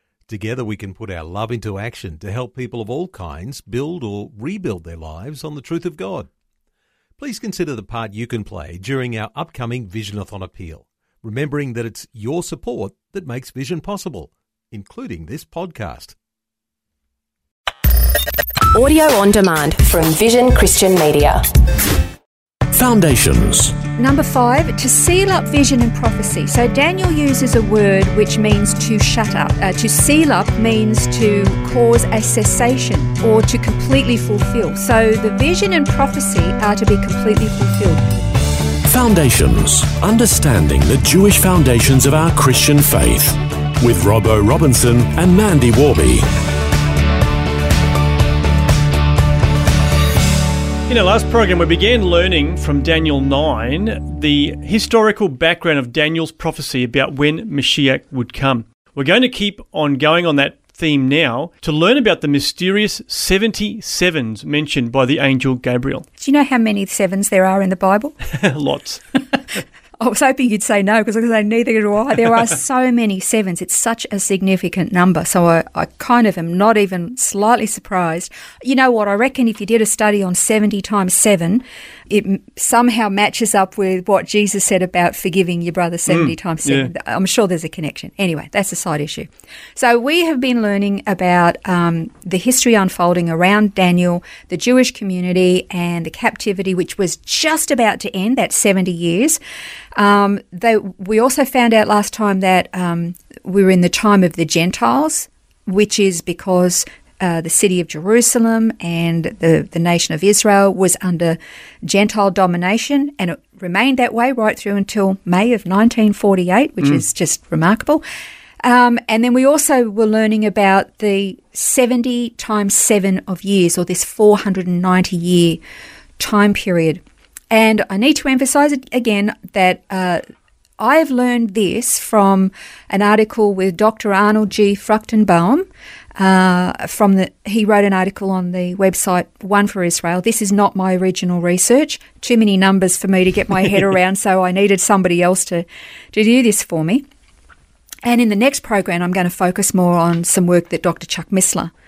Together we can put our love into action to help people of all kinds build or rebuild their lives on the truth of God. Please consider the part you can play during our upcoming Visionathon appeal, remembering that it's your support that makes Vision possible, including this podcast. Audio on demand from Vision Christian Media. Foundations. Number five, to seal up vision and prophecy. So Daniel uses a word which means to shut up. Uh, to seal up means to cause a cessation or to completely fulfill. So the vision and prophecy are to be completely fulfilled. Foundations. Understanding the Jewish foundations of our Christian faith. With Robbo Robinson and Mandy Warby. In our last program, we began learning from Daniel 9 the historical background of Daniel's prophecy about when Mashiach would come. We're going to keep on going on that theme now to learn about the mysterious 77s mentioned by the angel Gabriel. Do you know how many sevens there are in the Bible? Lots. I was hoping you'd say no because I was going to say neither do I. There are so many sevens. It's such a significant number. So I, I kind of am not even slightly surprised. You know what? I reckon if you did a study on 70 times 7, it somehow matches up with what Jesus said about forgiving your brother 70 times 7. I'm sure there's a connection. Anyway, that's a side issue. So we have been learning about um, the history unfolding around Daniel, the Jewish community, and the captivity, which was just about to end, that 70 years. Um, they, we also found out last time that um, we were in the time of the Gentiles, which is because uh, the city of Jerusalem and the, the nation of Israel was under Gentile domination, and it remained that way right through until May of 1948, which is just remarkable. Um, and then we also were learning about the 70 times 7 of years, or this 490 year time period. And I need to emphasize it again that uh, I have learned this from an article with Dr. Arnold G. Fruchtenbaum. Uh, from the, he wrote an article on the website One for Israel. This is not my original research. Too many numbers for me to get my head around, so I needed somebody else to, to do this for me. And in the next program, I'm going to focus more on some work that Dr. Chuck Missler